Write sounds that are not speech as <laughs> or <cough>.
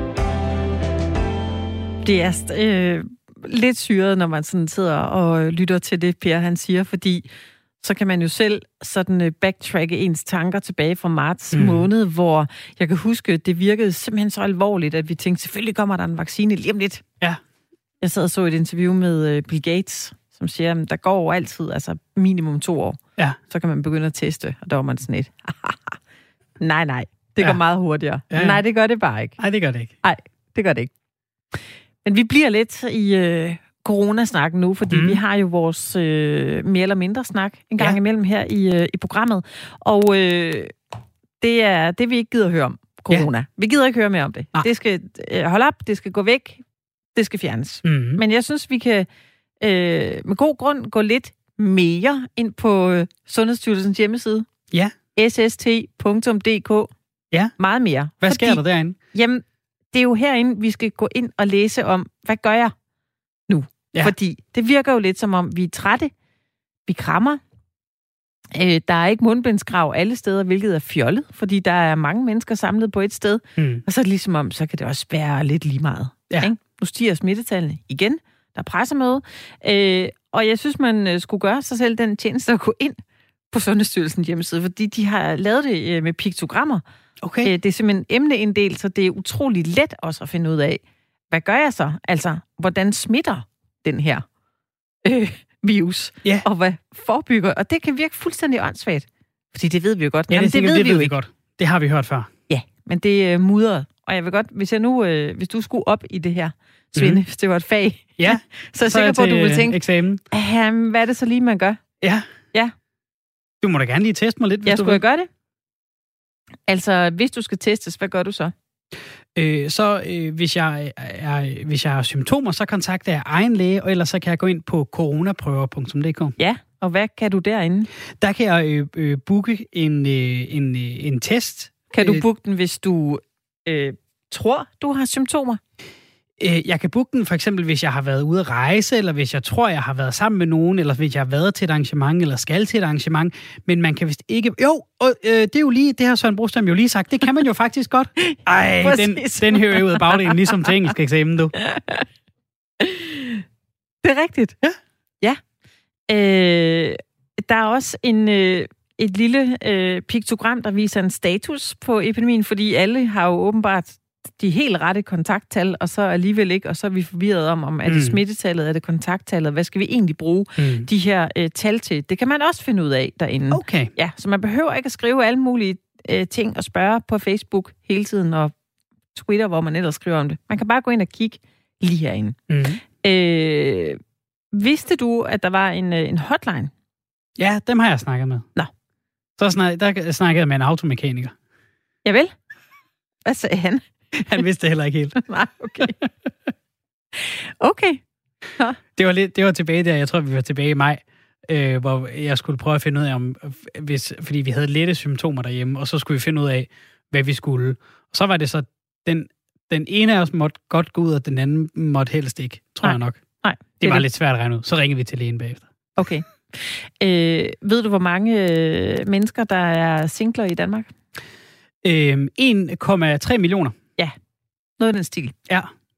Det er øh, lidt syret, når man sådan sidder og lytter til det, Per han siger, fordi så kan man jo selv sådan øh, backtracke ens tanker tilbage fra marts Mm. måned, hvor jeg kan huske, det virkede simpelthen så alvorligt, at vi tænkte, selvfølgelig kommer der en vaccine lige om lidt. Ja. Jeg sad og så et interview med øh, Bill Gates, som siger, at der går altid altså minimum to år, Ja, så kan man begynde at teste, og der var man sådan et, <laughs> nej, nej, det Ja. går meget hurtigere. Ja, ja. Nej, det gør det bare ikke. nej, det gør det ikke. Nej, det gør det ikke. Men vi bliver lidt i øh, coronasnakken nu, fordi Mm. vi har jo vores øh, mere eller mindre snak en gang Ja. imellem her i, øh, i programmet. Og øh, det er det, vi ikke gider høre om, corona. Ja. Vi gider ikke høre mere om det. Nej. Det skal øh, holde op, det skal gå væk, det skal fjernes. Mm. Men jeg synes, vi kan øh, med god grund gå lidt mere ind på øh, Sundhedsstyrelsens hjemmeside. Ja. sst.dk. Ja. Meget mere. Hvad sker Fordi- der derinde? Jamen, det er jo herinde, vi skal gå ind og læse om, hvad gør jeg nu? Ja. Fordi det virker jo lidt som om, vi er trætte, vi krammer. Øh, der er ikke mundbindskrav alle steder, hvilket er fjollet, fordi der er mange mennesker samlet på et sted. Mm. Og så er det ligesom om, så kan det også være lidt lige meget. Ja. Ikke? Nu stiger smittetallene igen. Der er pressemøde. Øh, og jeg synes, man øh, skulle gøre sig selv den tjeneste at gå ind på Sundhedsstyrelsens hjemmeside, fordi de har lavet det øh, med piktogrammer. Okay. Øh, det er simpelthen emneinddelt, så det er utrolig let også at finde ud af, hvad gør jeg så? Altså, hvordan smitter den her øh, virus? Ja. Og hvad forebygger? Og det kan virke fuldstændig åndssvagt. Fordi det ved vi jo godt. Ja, Jamen, det, det, ved det vi ved vi godt. Det har vi hørt før. Ja, men det er mudret. Og jeg vil godt, hvis jeg nu, øh, hvis du skulle op i det her, Svende, mm. hvis det var et fag, Ja, <laughs> så er jeg så er sikker på, at du vil øh, tænke, eksamen. "Ahem, hvad er det så lige, man gør? Ja. Ja. Du må da gerne lige teste mig lidt, hvis Jeg du skulle vil. jeg gøre det? Altså, hvis du skal testes, hvad gør du så? Øh, så øh, hvis, jeg er, hvis jeg har symptomer, så kontakter jeg egen læge, og ellers så kan jeg gå ind på coronaprøver.dk. Ja, og hvad kan du derinde? Der kan jeg øh, øh, booke en, øh, en, øh, en test. Kan du Øh, booke den, hvis du øh, tror, du har symptomer? Øh, jeg kan booke den for eksempel, hvis jeg har været ude at rejse, eller hvis jeg tror, jeg har været sammen med nogen, eller hvis jeg har været til et arrangement, eller skal til et arrangement. Men man kan vist ikke... Jo, og, øh, det er jo lige... Det har Søren Brostrøm jo lige sagt. Det kan man jo faktisk godt. <laughs> Ej, den, den hører jeg ud af bagdelen, ligesom til engelsk eksamen, du. Det er rigtigt. Ja. Ja. Øh, der er også en, øh, et lille øh, piktogram, der viser en status på epidemien, fordi alle har jo åbenbart de helt rette kontakttal, og så alligevel ikke, og så er vi forvirret om, om er det Mm. smittetallet, er det kontakttallet, hvad skal vi egentlig bruge Mm. de her øh, tal til? Det kan man også finde ud af derinde. Okay. Ja, så man behøver ikke at skrive alle mulige øh, ting og spørge på Facebook hele tiden, og Twitter, hvor man ellers skriver om det. Man kan bare gå ind og kigge lige herinde. Mm. Øh, vidste du, at der var en, øh, en hotline? Ja, dem har jeg snakket med. Nå. Så snak, der snakkede jeg med en automekaniker. Ja vel? Hvad sagde han? <laughs> Han vidste det heller ikke helt. <laughs> Nej, okay. Okay. Det var, lidt, det var tilbage der, jeg tror, vi var tilbage i maj, øh, hvor jeg skulle prøve at finde ud af, om, hvis, fordi vi havde lette symptomer derhjemme, og så skulle vi finde ud af, hvad vi skulle. Og så var det så, den, den ene af os måtte godt gå ud, og den anden måtte helst ikke, tror Nej. jeg nok. Nej, Det var det. lidt svært at regne ud. Så ringede vi til lægen bagefter. Okay. Øh, ved du, hvor mange øh, mennesker, der er singler i Danmark? Øh, 1,3 millioner. Noget af den stil. Ja.